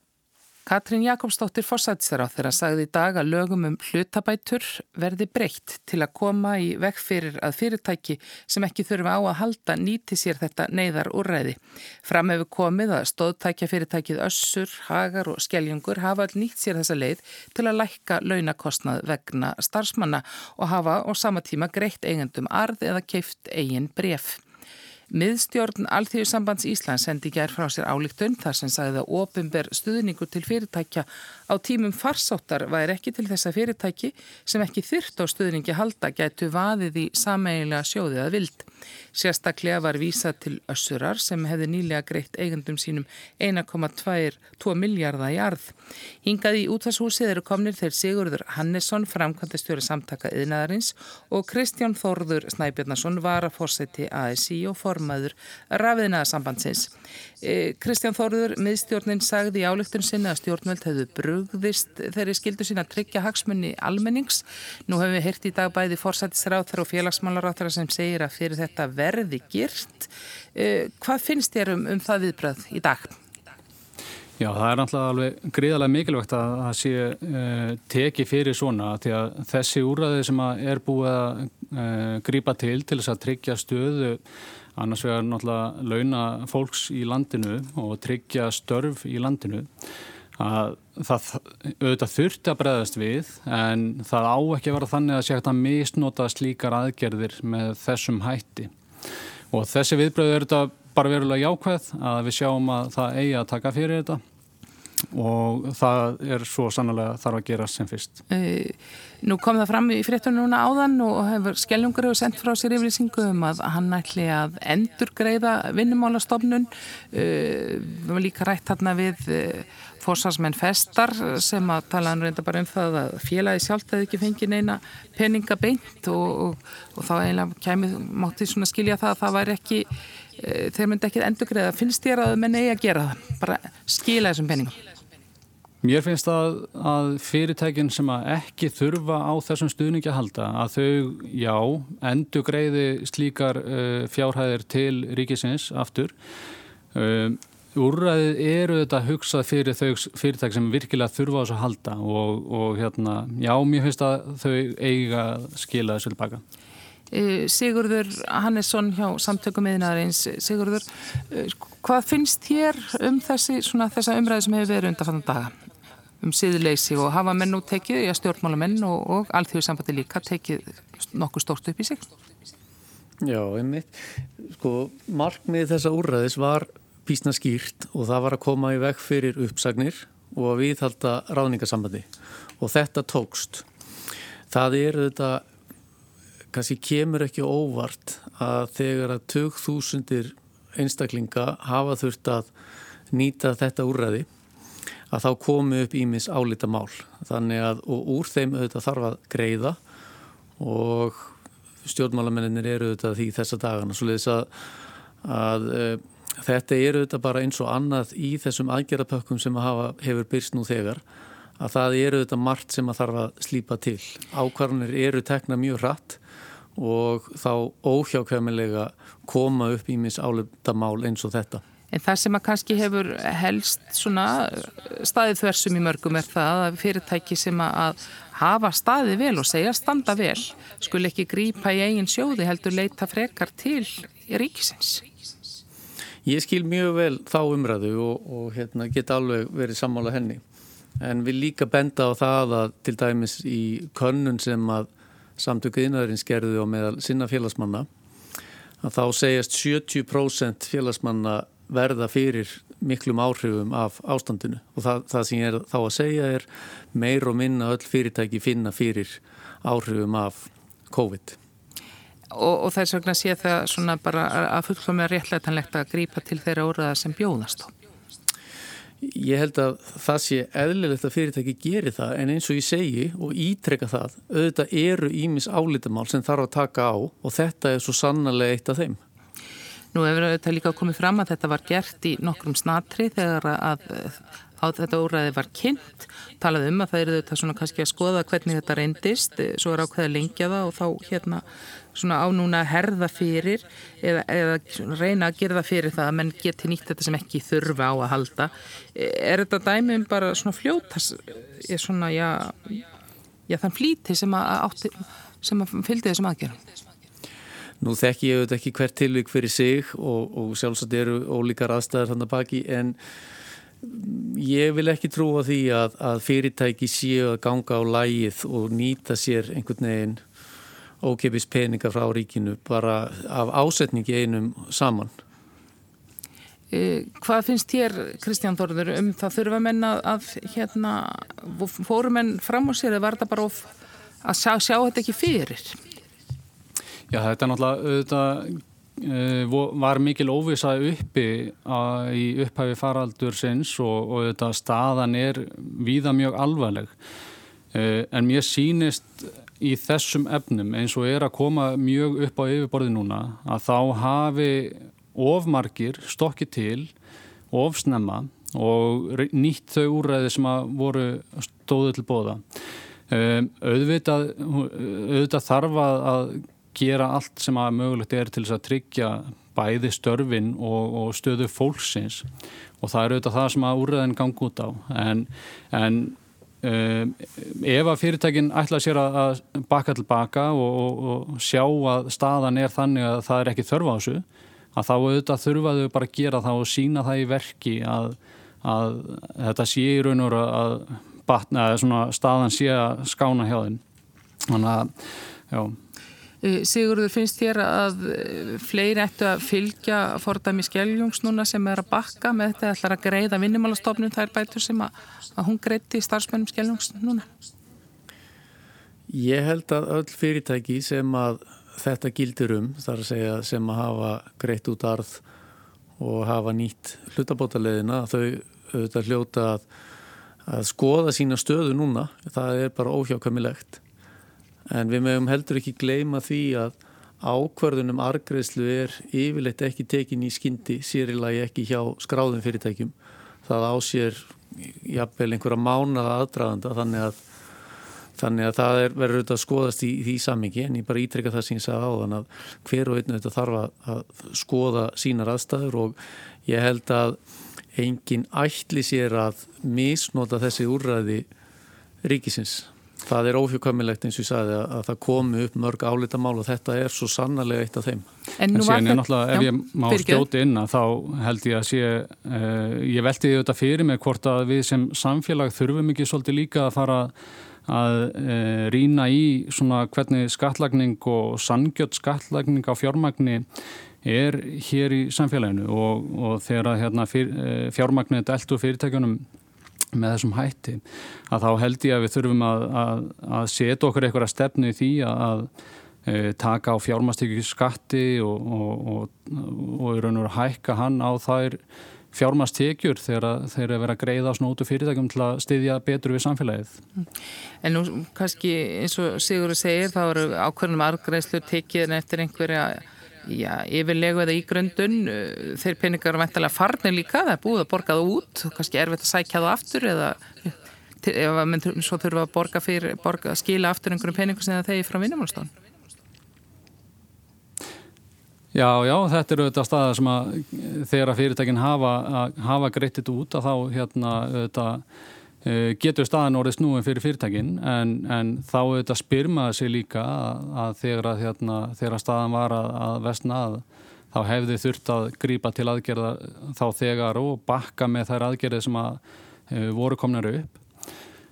Katrín Jakobsdóttir Fossætsar á þeirra sagði í dag að lögum um hlutabætur verði breytt til að koma í vekk fyrir að fyrirtæki sem ekki þurfa á að halda nýti sér þetta neyðar úrræði. Fram hefur komið að stóðtækja fyrirtækið Össur, Hagar og Skelljungur hafa all nýtt sér þessa leið til að lækka launakostnað vegna starfsmanna og hafa á sama tíma greitt eigendum arð eða keift eigin bref. Miðstjórn Alþjóðsambands Íslands sendi gær frá sér álíktun þar sem sagði að ofinber stuðningu til fyrirtækja á tímum farsáttar væri ekki til þessa fyrirtæki sem ekki þyrrt á stuðningi halda gætu vaðið í sameigilega sjóðið að vild. Sérstaklega var vísað til össurar sem hefði nýlega greitt eigandum sínum 1,2 miljardar í arð. Hingað í útvarshúsið eru komnir þeir Sigurður Hannesson, framkvæmdastjóri samtaka yðnaðarins og Kristján Þorður Snæbjörnarsson var að fórseti ASI og formaður rafiðnaðarsambandsins. E, Kristján Þorður, miðstjórnin, sagði í álöktun sinna að stjórnvöld hefðu brugðist þeirri skildu sína að tryggja hagsmunni almennings. Nú hefum við hirt í dag bæði fórsættisráþara og félagsmálaráþara sem segir að fyrir þetta verði girt. Uh, hvað finnst þér um, um það viðbröð í dag? Já, það er náttúrulega alveg gríðarlega mikilvægt að það sé uh, teki fyrir svona því að þessi úrraði sem er búið að uh, grípa til til þess að tryggja stöðu annars vegar náttúrulega launa fólks í landinu og tryggja störf í landinu að það auðvitað þurfti að bregðast við en það á ekki að vera þannig að sé hægt að misnota slíkar aðgerðir með þessum hætti og þessi viðbröðu er þetta bara verulega jákvæð að við sjáum að það eigi að taka fyrir þetta og það er svo sannlega þarf að gera sem fyrst. Nú kom það fram í fréttunum núna áðan og hefur Skelljungur hefur sendt frá sér yfirlýsingu um að hann ætli að endur greiða vinnumálastofnun. Við varum líka rætt hérna við fórsvarsmenn festar sem að tala hann reynda bara um það að félagi sjálft hefði ekki fengið neina peninga beint og, og, og þá eiginlega kemur máttið svona skilja það að það væri ekki þeir myndi ekki endur greiða. Finnst þér að menn eigi að gera það? Bara skila þessum peningum? Mér finnst að, að fyrirtækin sem að ekki þurfa á þessum stuðningi að halda að þau, já, endur greiði slíkar uh, fjárhæðir til ríkisins aftur. Uh, úrræðið eru þetta hugsað fyrir þau fyrirtæki sem virkilega þurfa á þessu að halda og, og hérna, já, mér finnst að þau eiga að skila þessu tilbaka. Sigurður Hannesson hjá samtökum meðinaðarins Sigurður, hvað finnst þér um þessi, svona, þessa umræði sem hefur verið undan fannan daga um síðuleysi og hafa menn nú tekið, já stjórnmálamenn og, og alþjóðsambandi líka tekið nokkuð stórt upp í sig? Já, einmitt. Sko, markmið þessa úrræðis var písna skýrt og það var að koma í veg fyrir uppsagnir og að viðhalda ráðningasambandi og þetta tókst. Það er þetta kannski kemur ekki óvart að þegar að 2000 einstaklinga hafa þurft að nýta þetta úrræði að þá komi upp ímis álita mál þannig að úr þeim auðvitað þarf að greiða og stjórnmálamennir eru auðvitað því þessa dagana. Svo leiðis að, að e, þetta eru auðvitað bara eins og annað í þessum aðgerðapökkum sem að hafa, hefur byrst nú þegar að það eru auðvitað margt sem að þarf að slípa til ákvarðanir eru tekna mjög hratt og þá óhjákvæmilega koma upp ímis álita mál eins og þetta En það sem að kannski hefur helst staðið þversum í mörgum er það að fyrirtæki sem að hafa staðið vel og segja standa vel skul ekki grípa í eigin sjóði heldur leita frekar til ríkisins. Ég skil mjög vel þá umræðu og, og hérna, get alveg verið sammála henni en við líka benda á það að til dæmis í könnun sem að samtökuðinarins gerði á meðal sinna félagsmanna að þá segjast 70% félagsmanna verða fyrir miklum áhrifum af ástandinu og það, það sem ég er þá að segja er meir og minna öll fyrirtæki finna fyrir áhrifum af COVID. Og, og þess vegna sé það svona bara að fullkomlega réttlætanlegt að grípa til þeirra óraða sem bjóðast á. Ég held að það sé eðlilegt að fyrirtæki geri það en eins og ég segi og ítrekka það auðvitað eru ímis álítamál sem þarf að taka á og þetta er svo sannarlega eitt af þeim. Nú hefur þetta líka komið fram að þetta var gert í nokkrum snatri þegar að á þetta úræði var kynnt, talaði um að það eru þetta svona kannski að skoða hvernig þetta reyndist, svo er ákveða lengja það og þá hérna svona á núna að herða fyrir eða, eða reyna að gera það fyrir það að menn geti nýtt þetta sem ekki þurfa á að halda. Er þetta dæmið um bara svona fljótas, er svona, já, já þann flíti sem að, átti, sem að fylgdi þessum aðgerðum? Nú þekki ég auðvitað ekki hvert tilvík fyrir sig og, og sjálfsagt eru ólíkar aðstæðar þannig baki en ég vil ekki trúa því að, að fyrirtæki séu að ganga á lægið og nýta sér einhvern veginn ókipis peninga frá ríkinu bara af ásetningi einum saman. E, hvað finnst þér Kristján Þorður um það þurfa menna að hérna fórum menn fram á sér eða var þetta bara of, að sjá, sjá þetta ekki fyrir? Já þetta er náttúrulega auðvitað var mikil óvisa uppi í upphæfi faraldur sinns og, og þetta staðan er víða mjög alvarleg. Uh, en mér sínist í þessum efnum eins og er að koma mjög upp á yfirborði núna að þá hafi ofmarkir stokki til ofsnemma og nýtt þau úrræði sem að voru stóðu til bóða um, auðvitað, auðvitað þarf að gera allt sem að mögulegt er til þess að tryggja bæði störfin og, og stöðu fólksins. Og það er auðvitað það sem að úrræðin gangi út á. En, en um, ef að fyrirtækin ætla sér að, baka tilbaka og, og, og sjá að staðan er þannig að það er ekki þörfa á þessu að þá auðvitað þurfaðu bara að gera það og sína það í verki að, að þetta sé í raun og að, að batna, staðan sé að skána hjá þinn þannig að já Sigurður, finnst þér að eh, fleiri ættu að fylgja fordæmi Skeljóngs núna sem er að bakka með þetta ætlar að greiða vinnumálastofnun þær bætur sem að, að hún greiði starfsmennum Skeljóngs núna? Ég held að öll fyrirtæki sem að þetta gildir um, þar að segja sem að hafa greitt út arð og hafa nýtt hlutabótaleðina, þau auðvitað hljóta að, að skoða sína stöðu núna, það er bara óhjákamilegt en við mögum heldur ekki gleyma því að ákvarðunum argreðslu er yfirleitt ekki tekin í skyndi sérilagi ekki hjá skráðum fyrirtækjum. Það ásér jafnvel einhverja mánaða aðdraðanda þannig að, þannig að það er, verður auðvitað að skoðast í því samingi en ég bara ítrykka það sem ég sagði á þann að hver og einn auðvitað þarf að skoða sínar aðstæður og ég held að enginn ætli sér að misnota þessi úrræði ríkisins Það er óhjókamilegt eins og ég sagði að það komi upp mörg álitamál og þetta er svo sannarlega eitt af þeim. En, en síðan er náttúrulega, ef ég má skjóti inn að þá held ég að sé, uh, ég velti þetta fyrir mig hvort að við sem samfélag þurfum ekki svolítið líka að fara að uh, rýna í svona hvernig skattlagning og sangjött skattlagning á fjármagni er hér í samfélaginu og, og þegar að hérna, fyr, uh, fjármagnið deltu fyrirtækjunum með þessum hætti að þá held ég að við þurfum að, að, að setja okkur eitthvað stefnu í því að, að e, taka á fjármastíku skatti og, og, og, og í raun og hækka hann á þær fjármastíkjur þegar þeir eru verið að greiða snótu fyrirtækjum til að styðja betur við samfélagið. En nú kannski eins og Sigurður segir þá eru ákveðnum argreifslu tekið eftir einhverja já, yfirlegu eða ígröndun uh, þeir peningar eru veintilega farnir líka það er búið að borga það út kannski erfitt að sækja það aftur eða ef að svo þurfa að borga fyrir borga, skila aftur einhverjum peningum sem það þegi frá vinnumálstofn Já, já, þetta eru auðvitað staðar sem að þegar að fyrirtækinn hafa, hafa greittið út að þá hérna auðvitað getur staðan orðið snúin fyrir fyrirtækin en, en þá auðvitað spyrmaði sig líka að, að þegar, að, hérna, þegar staðan var að, að vestna að þá hefði þurft að grípa til aðgerða þá þegar og bakka með þær aðgerði sem að e, voru komnari upp.